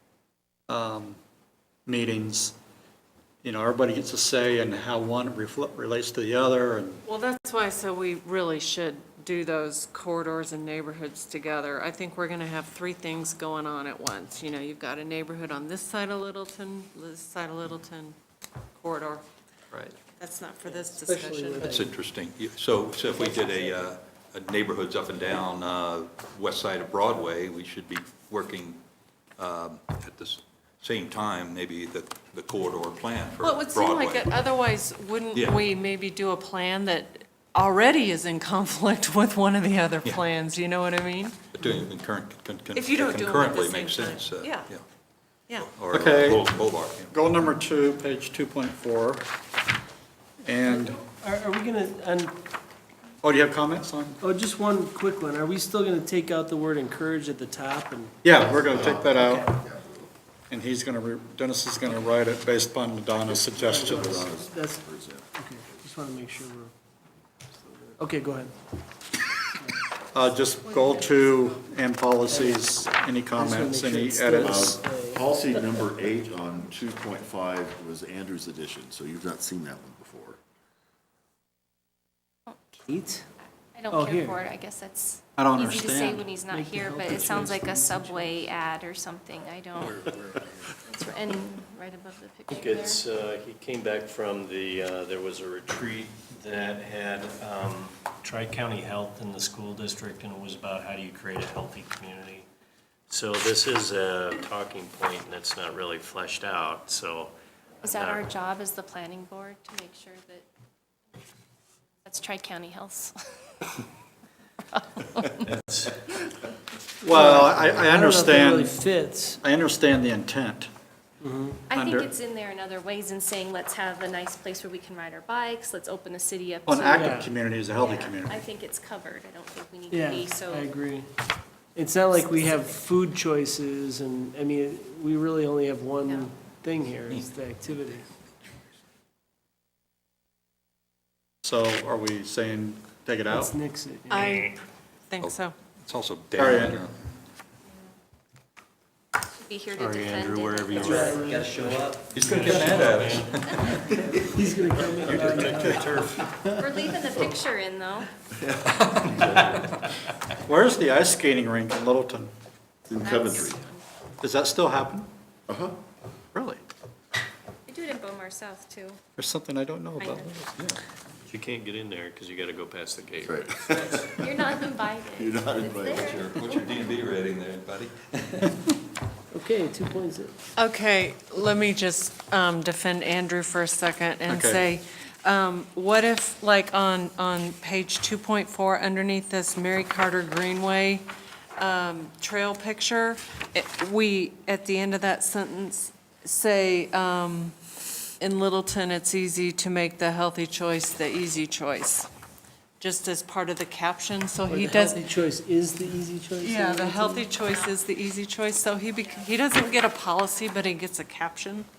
um, meetings, you know, everybody gets a say in how one refl- relates to the other, and Well, that's why I said we really should do those corridors and neighborhoods together. I think we're gonna have three things going on at once. You know, you've got a neighborhood on this side of Littleton, this side of Littleton corridor. Right. That's not for this discussion, That's but interesting. You- So, so if we did a, uh, a neighborhoods up and down, uh, west side of Broadway, we should be working, um, at the s- same time, maybe the, the corridor plan for well, it would seem like it, Broadway. otherwise, wouldn't Yeah. we maybe do a plan that already is in conflict with one of the other Yeah. plans, you know what I mean? But Doing it concurrent, con- con- If you don't do 'em at the concurrently same makes time. sense. uh, Yeah. Yeah. Or Okay. Boulevard, goal number two, page 2.4, and, Are, are we gonna, and, oh, do you have comments on? oh, just one quick one, are we still gonna take out the word encourage at the top and? Yeah, we're gonna take that out, and he's gonna, re- Dennis is gonna write it based upon Donna's suggestions. That's, okay, just wanna make sure we're, okay, go ahead. Uh, just goal two and policies, any I just wanna comments, make sure any it's still- edits? Policy number eight on two point five was Andrew's edition, so you've not seen that one before. Eight? I Oh, don't here. care for it, I guess that's I don't easy to say understand. when he's not Make the here, health but it insurance sounds like a thing. Subway ad or something, I don't. It's r- And right above the I think picture there. it's, uh, he came back from the, uh, there was a retreat that had um, Tri-County Health in the school district, and it was about how do you create a healthy community. So this is a talking point, and it's not really fleshed out, so. Is that our job as the planning board to make sure that, that's Tri-County Health. Well, I, I don't know if that really understand, fits. I understand the intent. I think Under- it's in there in other ways in saying, let's have a nice place where we can ride our bikes, let's open the city up to. An active Yeah. community is a healthy Yeah, community. I think it's covered, I don't think we need to Yeah, be so. I agree. It's not like we have food choices and, I mean, we really only have No. one thing here, is the activity. So are we saying take it out? Let's nix it. yeah. mm. I think so. It's also Sorry, down, Andrew. uh, Be here to defend it. he's gonna get mad at us. He's gonna come in. We're leaving the picture in though. Where's the ice skating rink in Littleton? In Coventry, Does that still happen? uh-huh, Really? We do it in Bomar South too. There's something I don't know I about. know. You can't get in there because you got to go past the gate. that's right. You're not invited. You're not It's invited, there. sure. What's your D and B rating there, buddy? Okay, two point six. Okay, let me just um, defend Andrew for a second and Okay. say, um, what if, like, on, on page 2.4, underneath this Mary Carter Greenway um, trail picture, it- we, at the end of that sentence, say, um, in Littleton, it's easy to make the healthy choice the easy choice, just as part of the caption, so he does. The healthy choice is the easy choice. Yeah, in the Littleton? healthy choice is the easy choice, so he, bec- he doesn't get a policy, but he gets a caption.